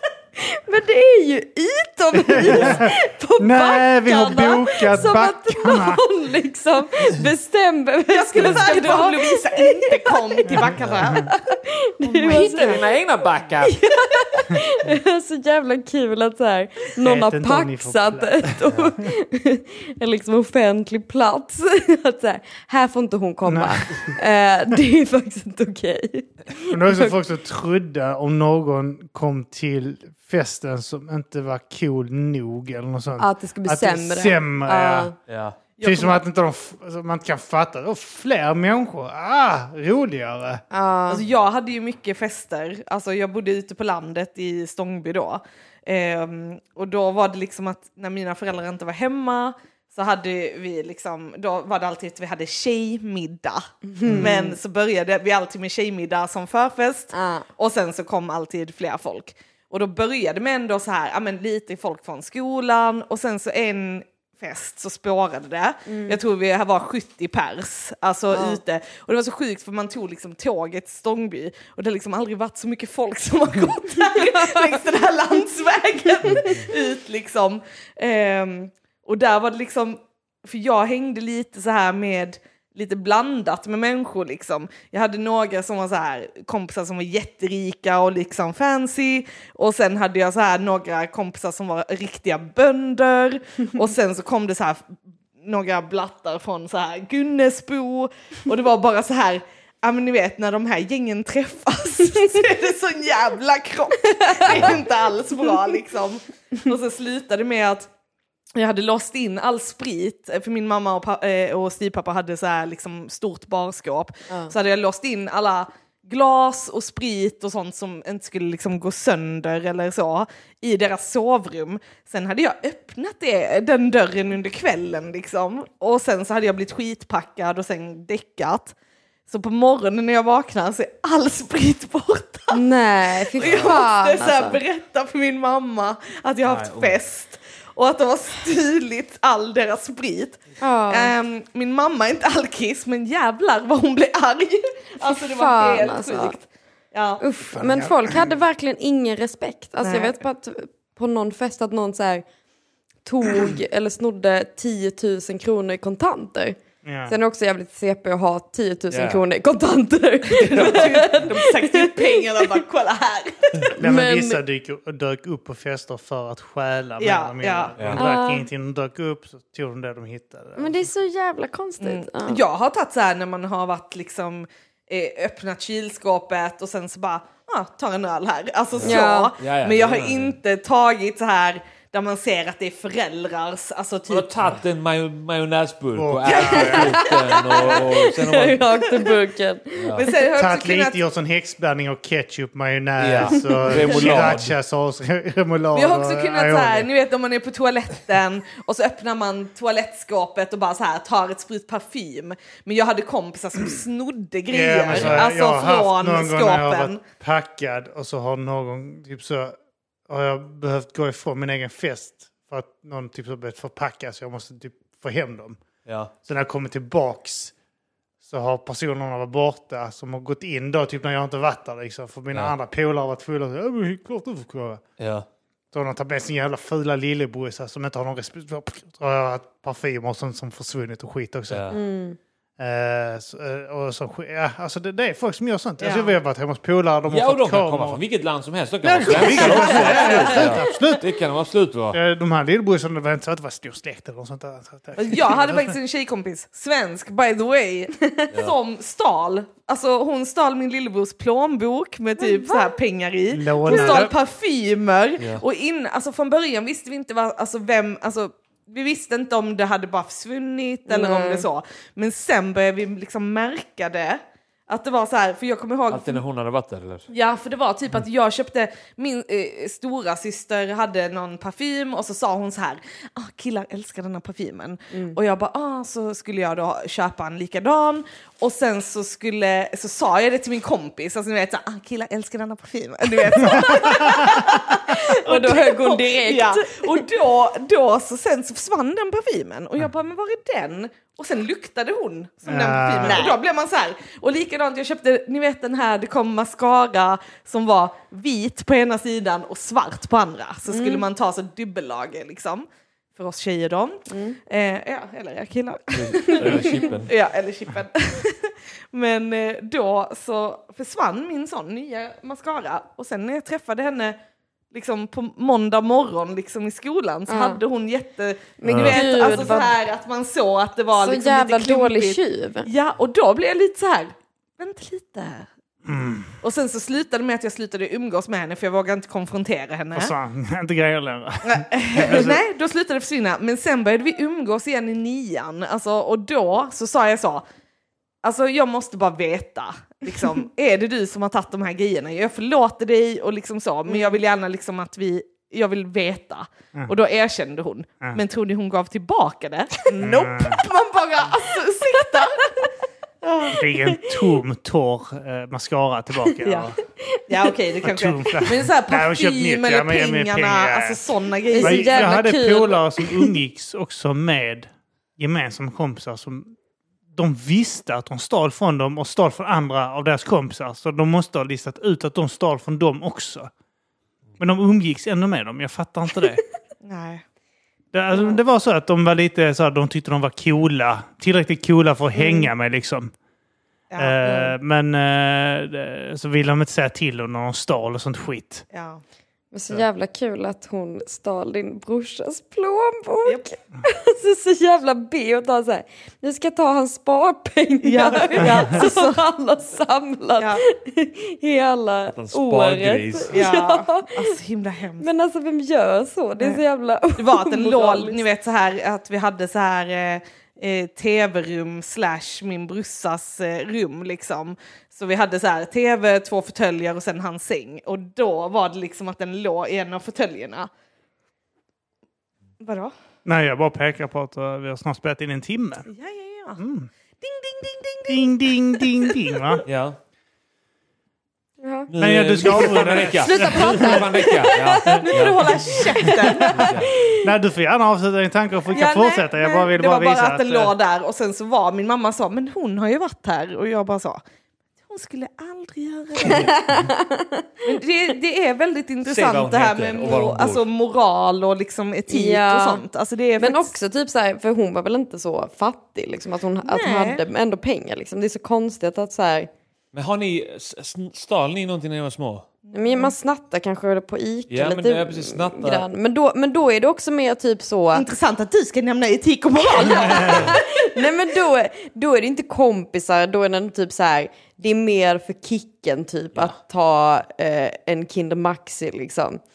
men det är ju utomhus på Nej, vi har backarna." bokat Som att backarna. någon liksom bestämmer vem Jag skulle som säga ska det om vara. Lovisa inte kom till backarna. Det var så, dina egna backar! det var så jävla kul att så här, någon Vet har inte om ni får paxat ett, och, en liksom offentlig plats. Att så här, här får inte hon komma. Eh, det är faktiskt inte okej. Men det var också folk som trodde om någon kom till festen som inte var cool nog eller något sånt. Att det ska bli Att det är sämre. sämre, ja. Ja. Ja. Precis som att inte de, f- alltså, man inte kan fatta. Och fler människor, ah, roligare. Alltså jag hade ju mycket fester, alltså jag bodde ute på landet i Stångby då. Ehm, och då var det liksom att när mina föräldrar inte var hemma så hade vi liksom, då var det alltid att vi hade tjejmiddag. Men så började vi alltid med tjejmiddag som förfest Ah. och sen så kom alltid fler folk. Och då började med ändå så här, ja men lite folk från skolan och sen så en fest så spårade det. Jag tror vi var 70 pers alltså ute. Och det var så sjukt för man tog liksom tåget till Stångby och det har liksom aldrig varit så mycket folk som har gått här längs den här landsvägen ut liksom. Ehm, och där var det liksom, för jag hängde lite så här med lite blandat med människor liksom. Jag hade några som var så här kompisar som var jätterika och liksom fancy och sen hade jag så här några kompisar som var riktiga bönder och sen så kom det så här några blattar från så här Gunnesbo och det var bara så här Ja men ni vet när de här gängen träffas så är det sån jävla krock. Det är inte alls bra liksom. Och så slutade det med att jag hade låst in all sprit, eh, för min mamma och, pa- eh, och styvpappa hade så här liksom stort barskåp. Så hade jag låst in alla glas och sprit och sånt som inte skulle liksom gå sönder eller så i deras sovrum. Sen hade jag öppnat det, den dörren under kvällen liksom. Och sen så hade jag blivit skitpackad och sen däckat. Så på morgonen när jag vaknar så är all sprit borta. Nej, fy Och jag fan måste så här alltså. berätta för min mamma att jag har haft Nej, oh. fest och att de har stulit all deras sprit. Ja. Ehm, min mamma är inte alkis, men jävlar vad hon blev arg. Alltså det var fan, helt alltså. sjukt. Ja. Uff, men folk hade verkligen ingen respekt. Alltså, jag Nej. vet bara att på någon fest att någon så här, tog eller snodde 10 000 kronor i kontanter. Ja. Sen är det också jävligt CP att ha 10 000 Ja. kronor i kontanter. De sökte upp pengarna och bara kolla här. Men, Men- vissa dyk, dök upp på fester för att stjäla Ja, mer eller mindre. ja. De Ja. drack Ah. ingenting, de dök upp så tog de det de hittade. Mm, men det är så jävla konstigt. Mm, Ja. Jag har tagit så här när man har varit liksom eh, öppnat kylskåpet och sen så bara ah, tar en öl här. Alltså så. Ja. Ja, ja, men jag har det är- inte tagit så här där man ser att det är föräldrars, alltså Du har typ tagit en maj majonnäsburk och Och- ätit den och, och sen har man... Rakt i burken. Men sen har jag också Tagit kunnat- lite, gjort en häxblandning av ketchup, majonnäs Ja. och Remoulad. srirachasås, remoulad. Vi har också och kunnat aioli. så här, ni vet om man är på toaletten och så öppnar man toalettskåpet och bara så här tar ett sprut parfym. Men jag hade kompisar som snodde grejer, Ja, men så, här, alltså jag har haft från någon gång när jag har skåpen. varit packad och så har någon typ så har jag behövt gå ifrån min egen fest för att någon typ så har börjat förpacka så jag måste typ få hem dem. Ja. Så när jag kommer tillbaks så har personerna varit borta som har gått in då, typ när jag inte varit där liksom. För mina Ja. andra polare har varit fulla. och Så, ja, men klart du får komma. Ja. Då har de tagit med sin jävla fula lillebrorsa som inte har någon respekt. Parfymer och sånt som försvunnit och skit också. Ja. Mm. Eh, så, eh, och så, sk- ja, alltså det, det är folk som gör sånt. Ja. Alltså, vi har varit hemma hos polare, de har ja, och fått de kan kameror. komma från vilket land som helst. De Ja, kan vara det kan- svenskar också. absolut, Ja. absolut. Det kan de absolut vara. Eh, De här lillebrorsarna var inte så att det var stor släkt eller något sånt där. Så att- Alltså, Jag hade faktiskt en tjejkompis, svensk by the way, som stal. Alltså hon stal min lillebrors plånbok med typ så här pengar i. Hon Lånade. stal parfymer. Ja. Och in, alltså från början visste vi inte vad, alltså vem, alltså vi visste inte om det hade bara försvunnit eller om Nej. det så. Men sen började vi liksom märka det. Att det var så här, för jag kommer ihåg Alltid när hon hade varit där eller? Ja, för det var typ att jag köpte, min eh, stora syster hade någon parfym och så sa hon så här, ah, killar älskar den här parfymen. Och jag bara, ah, så skulle jag då köpa en likadan. Och sen så, skulle, så sa jag det till min kompis, alltså ni vet, så, här, ah, killar älskar den här parfymen. Du vet, så. Och då högg hon direkt. Ja, och då, då så sen så försvann den parfymen och jag bara, men var är den? Och sen luktade hon som den Ah. parfymen. Och då blev man så här. Och likadant, jag köpte, ni vet den här, det kom mascara som var vit på ena sidan och svart på andra. Så Mm. skulle man ta så dubbellager liksom. För oss tjejer då. Mm. Eh, ja, eller jag killar. Eller chippen. Ja, eller chippen. Men eh, då så försvann min sån nya mascara och sen när jag träffade henne liksom på måndag morgon liksom i skolan så Ja. hade hon jätte... Men du vet, gud, alltså så vad- här att man såg att det var Så liksom jävla lite dålig klumpigt. tjuv. Ja, och då blev jag lite så här, vänta lite här. Och sen så slutade det med att jag slutade umgås med henne för jag vågade inte konfrontera henne. Försvann, inte grejer längre. Alltså- Nej, då slutade det försvinna. Men sen började vi umgås igen i nian. Alltså, och då så sa jag så, alltså jag måste bara veta. Liksom, är det du som har tagit de här grejerna? Jag förlåter dig och liksom så, men jag vill Mm. gärna liksom att vi, jag vill veta. Och då erkände hon. Mm. Men tror ni hon gav tillbaka det? Nope! Man bara, alltså ursäkta! Fick en tom, torr eh, mascara tillbaka. Ja. Ja okej, det kanske... Men så här Nej, hon köpte parfym nytt, ja, eller men- men pengarna, pengar. alltså sådana så Jag, grejer. Nej. jävla jag hade kul. polare som umgicks också med gemensamma kompisar som de visste att de stal från dem och stal från andra av deras kompisar. Så de måste ha listat ut att de stal från dem också. Men de umgicks ändå med dem. Jag fattar inte det. Nej. Det, alltså, det var så att de var lite så här, de tyckte de var coola. Tillräckligt coola för att hänga med liksom. Mm. Ja, Eh, Men eh, det- så ville de inte säga till om när de stal och sånt skit. ja. Men så jävla kul att hon stal din brorsas plånbok. Alltså så jävla B och ta så här, nu ska jag ta hans sparpengar. Ja, Så som han har samlat Ja. hela han året. spargris. Ja. Alltså himla hemskt. Men alltså vem gör så? Det är så jävla Det var att den låg, omoraliskt. ni vet så här att vi hade så här eh, eh, tv-rum slash min brussas eh, rum liksom. Så vi hade så här tv, två fåtöljer och sen hans säng. Och då var det liksom att den låg i en av fåtöljerna. Vadå? Nej, jag bara pekar på att eh, vi har snart spelat in en timme. Ja, ja, ja. Ding, ding, ding, ding, ding. Ding, ding, ding, ding va? Ja. Ja. Nu, Men ja, du ska nu får det avrunda fan det. räcka. Sluta Nu får det fan räcka. Ja. Nu får du hålla käften! Nej, du får gärna avsluta din tanke och få Ja, nej, fortsätta. Jag nej. bara vill det bara var bara visa att den eh, låg där och sen så var min mamma så, men hon har ju varit här och jag bara så, hon skulle aldrig göra det. men det, det är väldigt vad hon intressant det här heter med och var hon mor, bor. alltså moral och liksom etik Ja. och sånt. Alltså det är Men faktiskt- också typ så här, för hon var väl inte så fattig liksom, att, hon, att hon Nej. hade ändå pengar liksom. Det är så konstigt att så här, Men har ni, s- s- stal ni någonting när ni var små? men man snattar kanske på Ica Ja, men lite det är precis, snatta. grann. Men då, men då är det också mer typ så att intressant att du ska nämna etik och moral. Nej men då, då är det inte kompisar, då är det typ så här, det är mer för kicken typ att ta eh, en Kinder Maxi liksom.